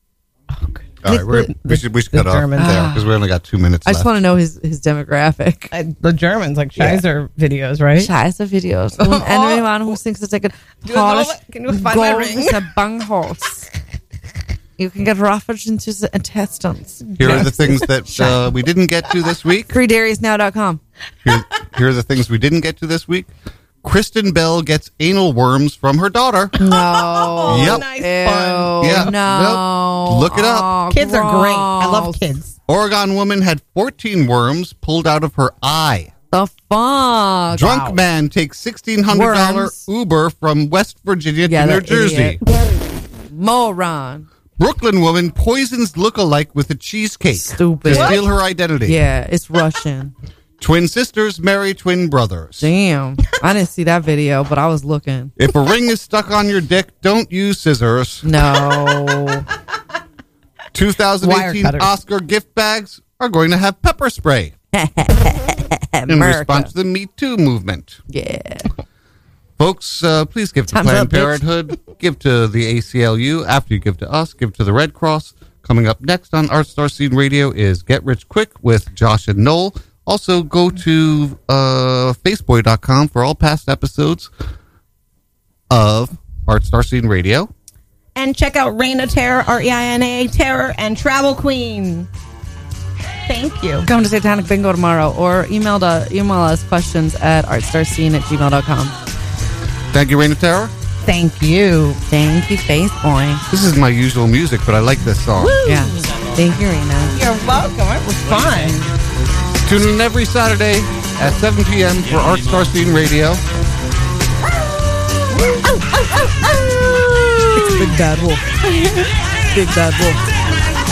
All right, we're, we should we should cut off there German- because we only got two minutes I left. just want to know his, his demographic. Uh, the Germans like Scheiser videos, right? Scheiße Videos. Und anyone who thinks that they could you know polish what? Can you find my gold ring? with a bunghorse. you can get roughage into the intestines. here are the things that uh, we didn't get to this week. Freedairiesnow.com. Here, here are the things we didn't get to this week. Kristen Bell gets anal worms from her daughter. No. yep. nice. Ew, Yeah. No. Nope. Look it up. Oh, Kids are great. I love gross. kids. Oregon woman had 14 worms pulled out of her eye. The fuck? Drunk man takes $1,600 Worms. Uber from West Virginia Yeah, to New that Jersey. idiot. Moron. Brooklyn woman poisons lookalike with a cheesecake Stupid. to steal her identity. Yeah, it's Russian. Twin sisters marry twin brothers. Damn. I didn't see that video, but I was looking. If a ring is stuck on your dick, don't use scissors. No. 2018 Wire cutters. Oscar gift bags are going to have pepper spray in response to the Me Too movement. Yeah. Folks, uh, please give to Time's Planned up, bitch. Parenthood, give to the ACLU after you give to us, give to the Red Cross. Coming up next on Art Star Scene Radio is Get Rich Quick with Josh and Noel. Also, go to uh, faceboy.com for all past episodes of Art Star Scene Radio. And check out Reina Terror, R E I N A Terror, and Travel Queen. Thank you. Come to Satanic Bingo tomorrow or email, to, email us questions at artstarscene at gmail.com. Thank you, Raina Terror. Thank you. Thank you, Facebook. This is my usual music, but I like this song. Yeah. Thank you, Rena. You're welcome. It was fun. Tune in every Saturday at 7 p.m. for Art Star Scene Radio. Big bad wolf. Big bad wolf.